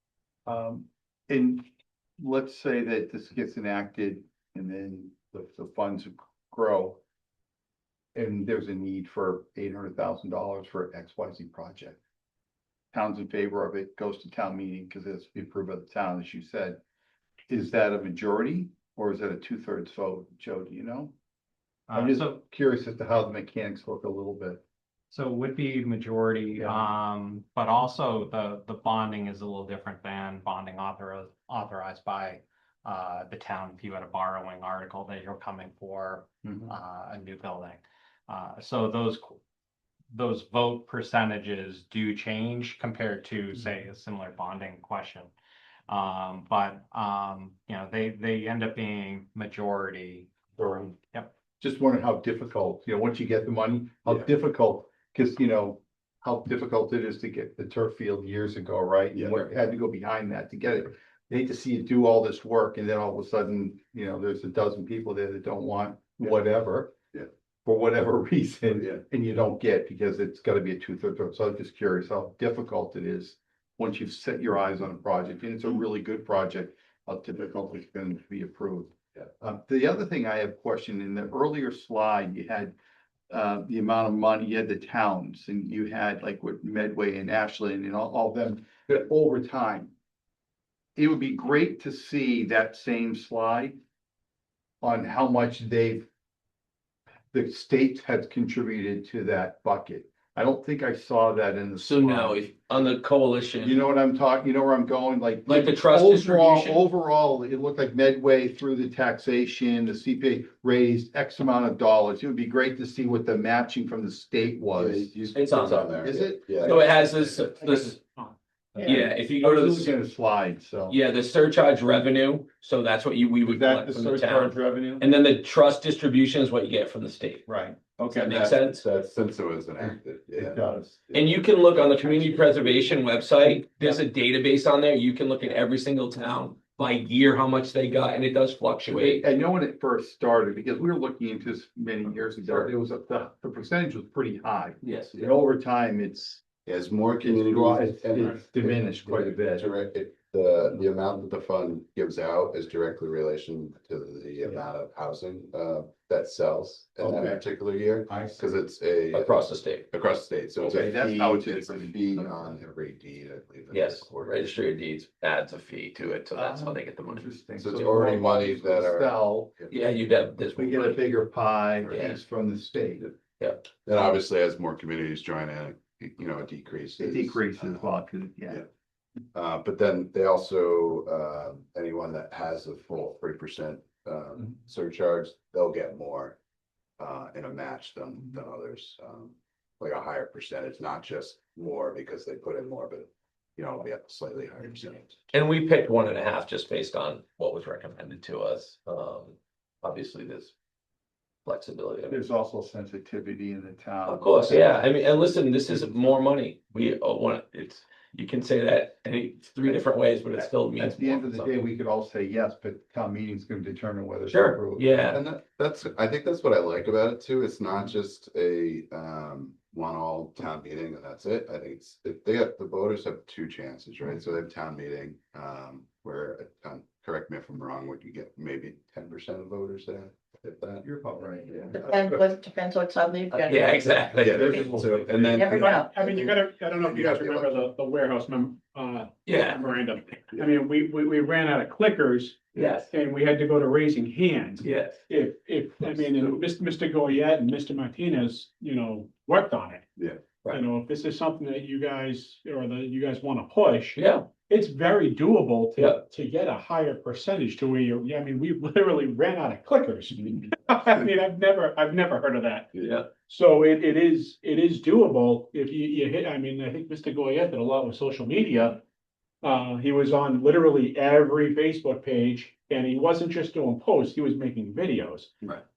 Um, and let's say that this gets enacted and then the, the funds grow. And there's a need for eight hundred thousand dollars for X, Y, Z project. Town's in favor of it, goes to town meeting because it's approved by the town, as you said. Is that a majority or is that a two thirds vote? Joe, do you know? I'm Uh, just so, curious as to how the mechanics work a little bit. so it would be majority, um, but also the, the bonding is a little different than bonding author, authorized by uh, the town, if you had a borrowing article that you're coming for, uh, a new building. Uh, so those, qu- those vote percentages do change compared to, say, a similar bonding question. Um, but, um, you know, they, they end up being majority. Or- Yep. Just wondering how difficult, you know, once you get the money, how Yeah. difficult, because you know, how difficult it is to get the turf field years ago, right? You Yeah. went- had to go behind that to get it. They Hate to see you do all this work and then all of a sudden, you know, there's a dozen people there that don't want Yeah. whatever. Yeah. For whatever reason, Yeah, and you don't get because it's gotta be a two thirds vote. So I'm just curious how difficult it is. Once you've set your eyes on a project and it's a really good project, how difficult it's going to be approved. Yeah. Um, the other thing I have questioned in the earlier slide, you had uh, the amount of money, you had the towns and you had like with Medway and Ashland and all, all them that over time. It would be great to see that same slide on how much they've the state has contributed to that bucket. I don't think I saw that in the. So now, slide. if, on the coalition. You know what I'm talking, you know where I'm going, like. Like the trust overall, distribution? Overall, it looked like Medway through the taxation, the CPA raised X amount of dollars. It would be great to see what the matching from the state was. It's on there. Is it? Yeah. So it has this, this, yeah, if you I go to was the, looking at a slide, so. yeah, the surcharge revenue, so that's what you, we Is would that collect the from the surcharge town. revenue? And then the trust distribution is what you get from the state. Right, Does that okay, make that, sense? So since it was enacted, yeah. it does. And you can look on the community preservation website, there's a database on there, you can look at every single town by year, how much they got, and it does fluctuate. I know when it first started, because we were looking into this many years ago, it was, a- the, the percentage was pretty high. Yes. And over time, it's, As more it's communities. it's diminished quite a bit. Direct, it- the, the amount that the fund gives out is directly relation to the amount of housing, uh, that sells in that Okay. particular year. I Cause it's a. Across the state, Across the state, so it's Okay, a that's how it's fee, it's a different. fee on every deed, I believe. that's yes, recorded. registry of deeds adds a fee to it, so Oh. that's how they get the money. Interesting. So it's the already more monies that we are- Sell, Yeah, you'd have this. we get a bigger pie, Yeah. piece from the state, And obviously, as more communities join in, you know, it decreases. it decreases a Uh, lot, 'cause, yeah. Yeah. Uh, but then they also, uh, anyone that has a full three percent, Mhm. um, surcharge, they'll get more. Uh, in a match than, than others, um, like a higher percentage, not just more because they put in more, but. You know, it'll be a slightly higher percentage. And we picked one and a half just based on what was recommended to us. Um, obviously there's flexibility. I mean, There's also sensitivity in the town. Of course, yeah. I mean, and listen, this is more money. We uh, want, it's, you can say that any three different ways, but it still means. At the more end of for the day, something. we could all say yes, but town meeting's gonna determine whether. it's Sure, approved. yeah, And that, that's, I think that's what I like about it too. It's not just a, um, one all town meeting and that's it. I think it's, if they have, the voters have two chances, right? So they have town meeting, um, where, um, correct me if I'm wrong, would you get maybe ten percent of voters there? If that, You're about right, Depends, what depends what's on the agenda. yeah, exactly. yeah, there's, so, and then. Never know. I mean, you gotta, I don't know if you You guys gotta be remember the, the warehouse mem- uh, Yeah, memorandum. I mean, we, we, we ran out of clickers yes, and we had to go to raising hands. yes. If, if, I mean, and Mr. Mr. Goyette and Mr. Martinez, you know, worked on it. Yeah. Right. You know, if this is something that you guys, or that you guys wanna push, Yeah, it's very doable Yeah. to, to get a higher percentage to where you, I mean, we literally ran out of clickers. I mean, I've never, I've never heard of that. yeah, So it, it is, it is doable if you, you hit, I mean, I think Mr. Goyette did a lot with social media. Uh, he was on literally every Facebook page and he wasn't just doing posts, he was making videos. Right.